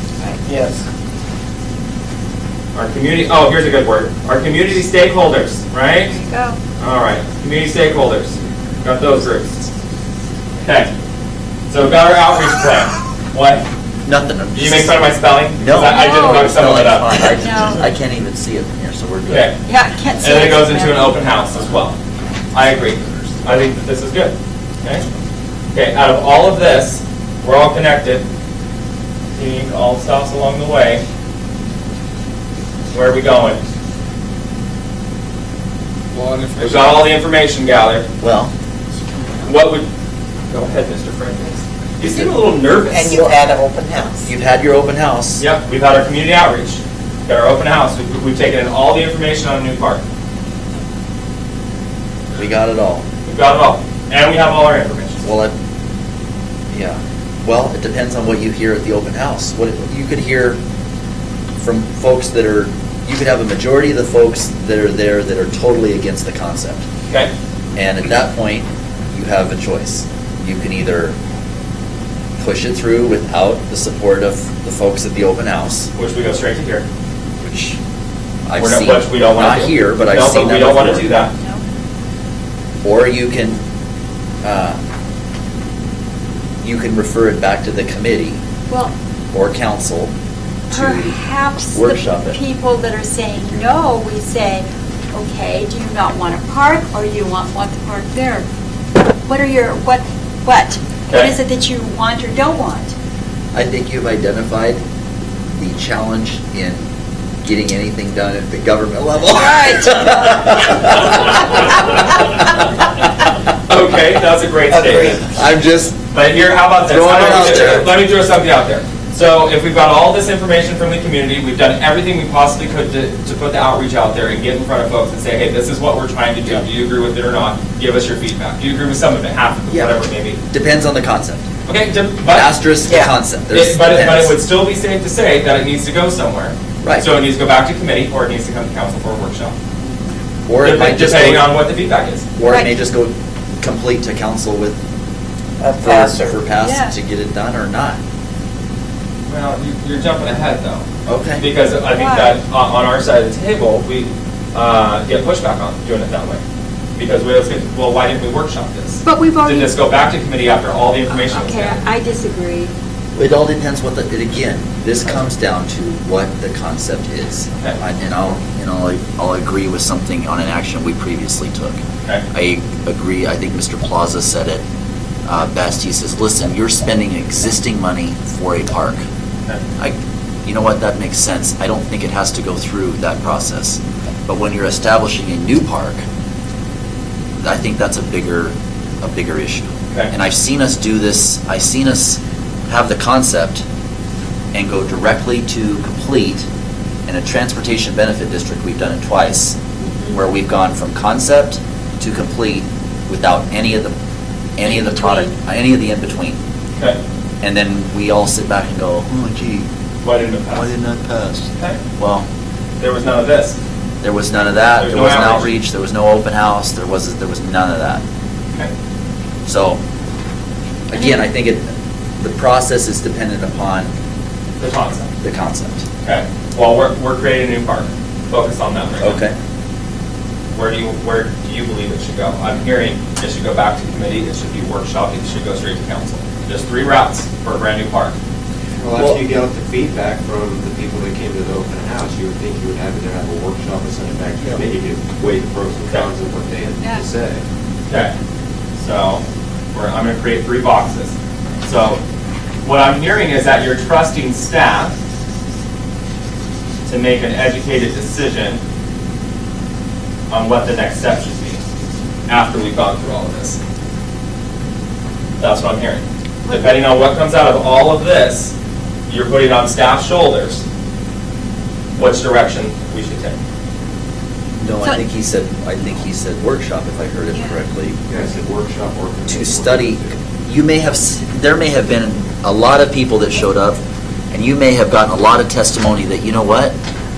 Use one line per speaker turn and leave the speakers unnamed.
Yes.
Our community, oh, here's a good word. Our community stakeholders, right?
There you go.
All right, community stakeholders, got those groups. Okay, so we've got our outreach plan. What?
Nothing. I'm
Did you
just-
make fun of my spelling? 'Cause
No.
I I didn't fuck some
No,
of it
it's
up.
fine. I just-
No.
I can't even see it from here, so we're good.
Okay,
Yeah, I can't
and
see.
then it goes into an open house as well. I agree. I think that this is good. Okay? Okay, out of all of this, we're all connected, seeing all the stops along the way. Where are we going?
Law and
We've got all the information gathered.
Well,
What would, go ahead, Mr. Fredericks. You seem a little nervous.
And you had an open house.
you've had your open house.
Yep, we've had our community outreach, we've got our open house, we've, we've taken in all the information on New Park.
We got it all.
We've got it all, and we have all our information.
Well, it, yeah. Well, it depends on what you hear at the open house. What, you could hear from folks that are, you could have a majority of the folks that are there that are totally against the concept.
Okay,
And at that point, you have a choice. You can either push it through without the support of the folks at the open house,
which we go straight to here.
which I've
We're not-
seen.
Which we don't want to do.
Not here, but I've
No,
seen that
we don't want to
before.
do that.
Or you can, uh, you can refer it back to the committee
Well,
or council to,
perhaps
workshop
the
it.
people that are saying no, we say, okay, do you not want a park or you want, want the park there? What are your, what, what? What
Okay.
is it that you want or don't want?
I think you've identified the challenge in getting anything done at the government level.
Okay, that's a great statement.
I'm just,
But here, how about this?
Throw it
How about
out
we do-
there.
Let me throw something out there. So if we've got all this information from the community, we've done everything we possibly could to, to put the outreach out there and get in front of folks and say, hey, this is what we're trying to do. Do you agree with it or not? Give us your feedback. Do you agree with some of it, half of it,
Yeah.
whatever it may be?
depends on the concept.
Okay, d- but
Asterisk the
Yeah.
concept. There's-
It- But it, but it
depends.
would still be safe to say that it needs to go somewhere.
Right.
So it needs to go back to committee, or it needs to come to council for a workshop.
Or it might
Dep-
just
Depending on
go,
what the feedback is.
or it may just go complete to council with,
A
for
passer.
for
Yeah.
pass to get it done or not.
Well, you- you're jumping ahead, though.
Okay.
Because I think
Why?
that on on our side of the table, we uh, get pushback on doing it that way. Because we always get, well, why didn't we workshop this?
But we've
Did
already.
this go back to committee after all the information was
Okay,
there?
I disagree.
It all depends what the, it- again, this comes down to what the concept is.
Okay.
I- And I'll, and I'll, I'll agree with something on an action we previously took.
Okay.
I agree, I think Mr. Plaza said it uh, best. He says, listen, you're spending existing money for a park.
Okay.
I, you know what, that makes sense. I don't think it has to go through that process. But when you're establishing a new park, I think that's a bigger, a bigger issue.
Okay.
And I've seen us do this, I've seen us have the concept and go directly to complete in a transportation benefit district, we've done it twice, where we've gone from concept to complete without any of the, any of the product, any of the in-between.
Okay,
And then we all sit back and go, oh gee,
why didn't it
why
pass?
didn't that pass?
Okay,
Well,
there was none of this.
there was none of that,
There's
there
no
was an
outreach.
outreach, there was no open house, there was, there was none of that.
Okay,
So, again, I think it, the process is dependent upon
the concept.
the concept.
Okay, well, we're, we're creating a new park. Focus on that right now.
Okay.
Where do you, where do you believe it should go? I'm hearing it should go back to committee, it should be workshopped, it should go straight to council. There's three routes for a brand new park.
Well, after you get the feedback from the people that came to the open house, you would think you would have it to have a workshop and send it back to committee to weigh the pros and cons of what they had
Yeah.
to say.
Okay, so we're, I'm gonna create three boxes. So what I'm hearing is that you're trusting staff to make an educated decision on what the next step should be after we've gone through all of this. That's what I'm hearing. Depending on what comes out of all of this, you're putting on staff's shoulders which direction we should take.
No, I
So-
think he said, I think he said workshop, if I heard it
Yeah.
correctly,
You guys said workshop or. committee.
to study. You may have, s- there may have been a lot of people that showed up, and you may have gotten a lot of testimony that, you know what?